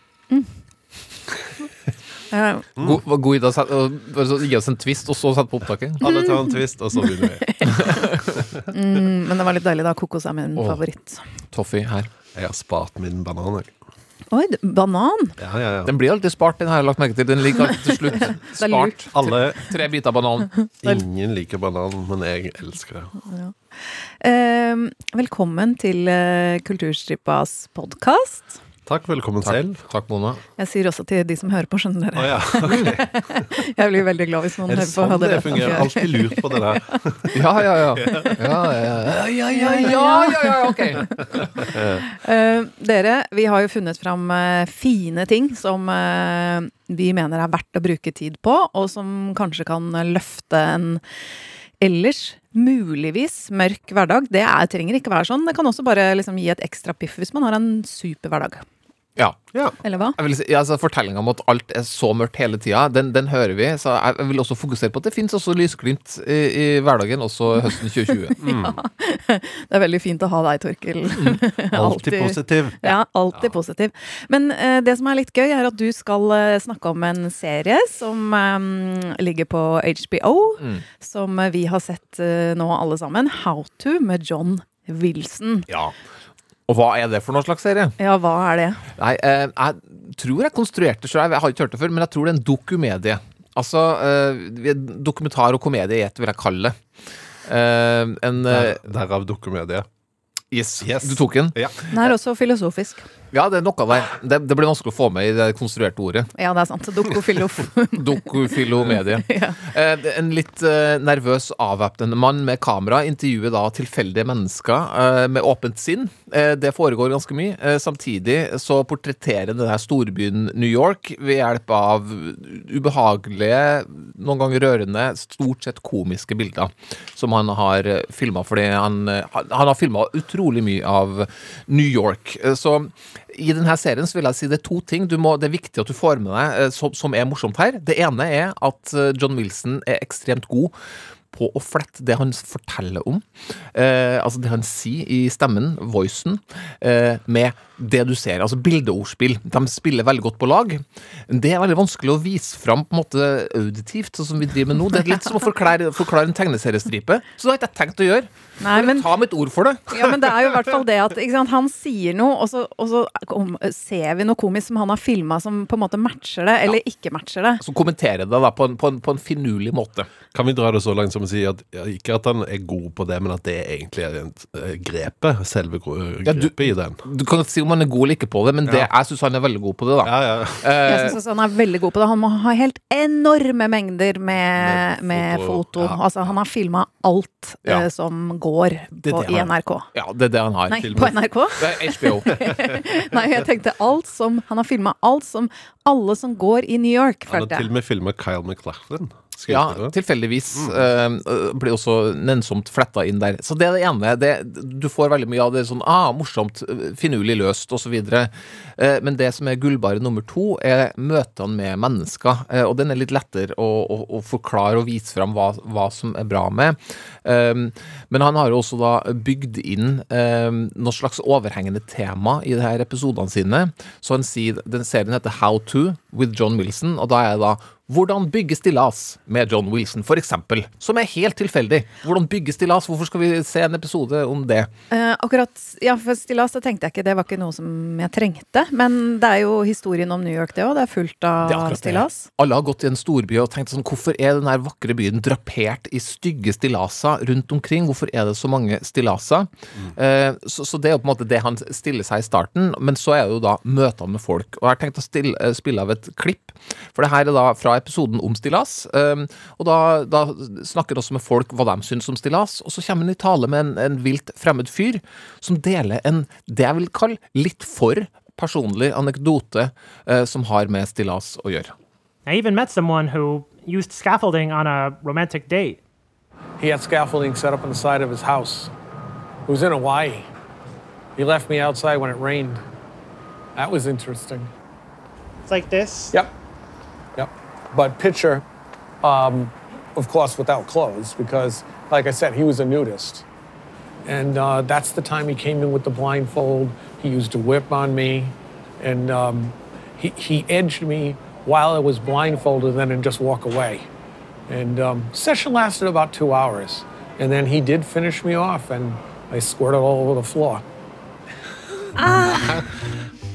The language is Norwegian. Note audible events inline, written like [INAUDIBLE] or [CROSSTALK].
Eh, [LAUGHS] God, var god idé å gi oss en twist, og så sette på opptaket. Alle tar en twist, og så begynner vi. [LAUGHS] mm, men det var litt deilig, da. Kokos er min oh. favoritt. Toffee her. Jeg har spart min banan, jeg. Oi, banan! Ja, ja, ja. Den blir alltid spart, den har jeg lagt merke til. Den ligger alltid til slutt [LAUGHS] spart. Alle, Tre biter banan. ingen liker banan, men jeg elsker det. Eh, velkommen til eh, Kulturstripas podkast. Takk, velkommen Takk, selv. takk Mona. Jeg sier også til de som hører på, skjønner dere. dere. ja, okay. [LAUGHS] Jeg blir veldig glad hvis noen Er det hører på. sånn Hadde det fungerer? Alltid lurt på det der. [LAUGHS] Ja, ja, ja. Ja, ja, ja, ja, ja, ja, ja, ok. [LAUGHS] Eh, dere, vi har jo funnet fram eh, fine ting som eh, vi mener er verdt å bruke tid på, og som kanskje kan løfte en ellers muligvis mørk hverdag. Det er, trenger ikke være sånn. Det kan også bare liksom, gi et ekstra piff hvis man har en super hverdag. Ja. Ja. Eller hva? Jeg vil si, ja, altså Fortellinga om at alt er så mørkt hele tida, den, den hører vi. Så jeg vil også fokusere på at det fins også lysglimt i, i hverdagen, også høsten 2020. [LAUGHS] Ja, Det er veldig fint å ha deg, Torkil. [LAUGHS] Alltid positiv. Ja, alltid positiv. Men uh, det som er litt gøy, er at du skal uh, snakke om en serie som um, ligger på HBO, Mm. som uh, vi har sett nå alle sammen. How to med John Wilson. Ja. Og hva er det for noen slags serie? Ja, hva er det? Nei, eh, jeg tror jeg konstruerte sjøl, jeg har ikke hørt det før, men jeg tror det er en dokumedie. Altså eh, dokumentar og komedie i ett, vil jeg kalle det. Eh, en eh, derav dokumedie. yes. Yes. du tok den? Ja. Den er også filosofisk. Ja, det er noe der. Det, det blir vanskelig å få med i det konstruerte ordet. Ja, det er sant. Dokofilof. [LAUGHS] Dokofilomedie. [LAUGHS] ja. Eh, en litt eh, nervøs, avvæpnende mann med kamera intervjuer da tilfeldige mennesker eh, med åpent sinn. Det foregår ganske mye. Samtidig så portretterer den der storbyen New York ved hjelp av ubehagelige, noen ganger rørende, stort sett komiske bilder som han har filma, fordi han, han, har filma utrolig mye av New York. Så i denne serien så vil jeg si det er to ting må, det er viktig at du får med deg eh, som, som er morsomt her. Det ene er at eh, John Wilson er ekstremt god på å flette det han forteller om. Eh, altså det han sier i stemmen, voicen, eh, med det du ser. Altså bildeordspill. De spiller veldig godt på lag. Det er veldig vanskelig å vise fram på en måte auditivt, sånn som vi driver med nå. Det er litt som å forklare, forklare en tegneseriestripe. Så det har ikke jeg tenkt å gjøre. Nei, men- Ta mitt ord for det. Ja, men det er jo i hvert fall det at ikke sant, han sier noe, og så, og så om, ser vi noe komisk som han har filma som på en måte matcher det, eller ikke matcher det. Så kommentere det da på en, på en, på en finurlig måte. Kan vi dra det så langt som å si at ja, ikke at han er god på det, men at det egentlig er eh, grepet, selve grepet Ja, du- i den. Du kan si om han er god eller ikke på det, men det, Ja. jeg syns han er veldig god på det. da Ja, ja. Jeg syns også han er veldig god på det. Han må ha helt enorme mengder med, Med med foto, foto. ja. Altså, han har filma alt Ja. eh, som går på, det i NRK. ja, det er det han har. Nei, på NRK? Det er HBO. [LAUGHS] Nei, jeg tenkte alt som Han har filma alt som alle som går i New York, Han har til og med filma Kyle McLachlan. Ja, tilfeldigvis tilfeldigvis. uh, blir også nennsomt fletta inn der. Så det er det ene. Det, du får veldig mye av det sånn ah, morsomt, eh, finurlig løst osv. Uh, men det som er gullbare nummer to, er møtene med mennesker. Uh, og den er litt lettere å, å, å forklare og vise fram hva, hva som er bra med. Um, men han har jo også da bygd inn um, noe slags overhengende tema i de her episodene sine. Så han sier, den serien heter How to with John Wilson, og da er det da hvordan bygge stillas med John Wilson, for eksempel. Som er helt tilfeldig. Hvordan bygge stillas? Hvorfor skal vi se en episode om det? Eh, akkurat, ja, for stillas, det tenkte jeg ikke. Det var ikke noe som jeg trengte. Men det er jo historien om New York, det òg. Det er fullt er av det. stillas. Alle har gått i en storby og tenkt sånn Hvorfor er den her vakre byen drapert i stygge stillaser rundt omkring? Hvorfor er det så mange stillaser? Eh, så, så det er jo på en måte det han stiller seg i starten. Men så er det jo da møtene med folk. Og jeg har tenkt å stille, eh, spille av et klipp. For det her er da fra episoden om stillas. Um, og da, da snakker også med folk hva de syns om stillas. Og så kommer han i tale med en, en vilt fremmed fyr som deler en det jeg vil kalle litt for personlig anekdote uh, som har med stillas å gjøre. I even met someone who used scaffolding on a romantic date. He had scaffolding set up on the side of his house. It was in Hawaii. He left me outside when it rained. That was interesting. It's like this. Yep. Yep. But Pitcher, um, of course, without clothes, because, like I said, he was a nudist. And uh, that's the time he came in with the blindfold. He used a whip on me, and um, he, he edged me while I was blindfolded, and then just walk away. And um, session lasted about two hours, and then he did finish me off, and I squirted all over the floor. [LAUGHS] [LAUGHS]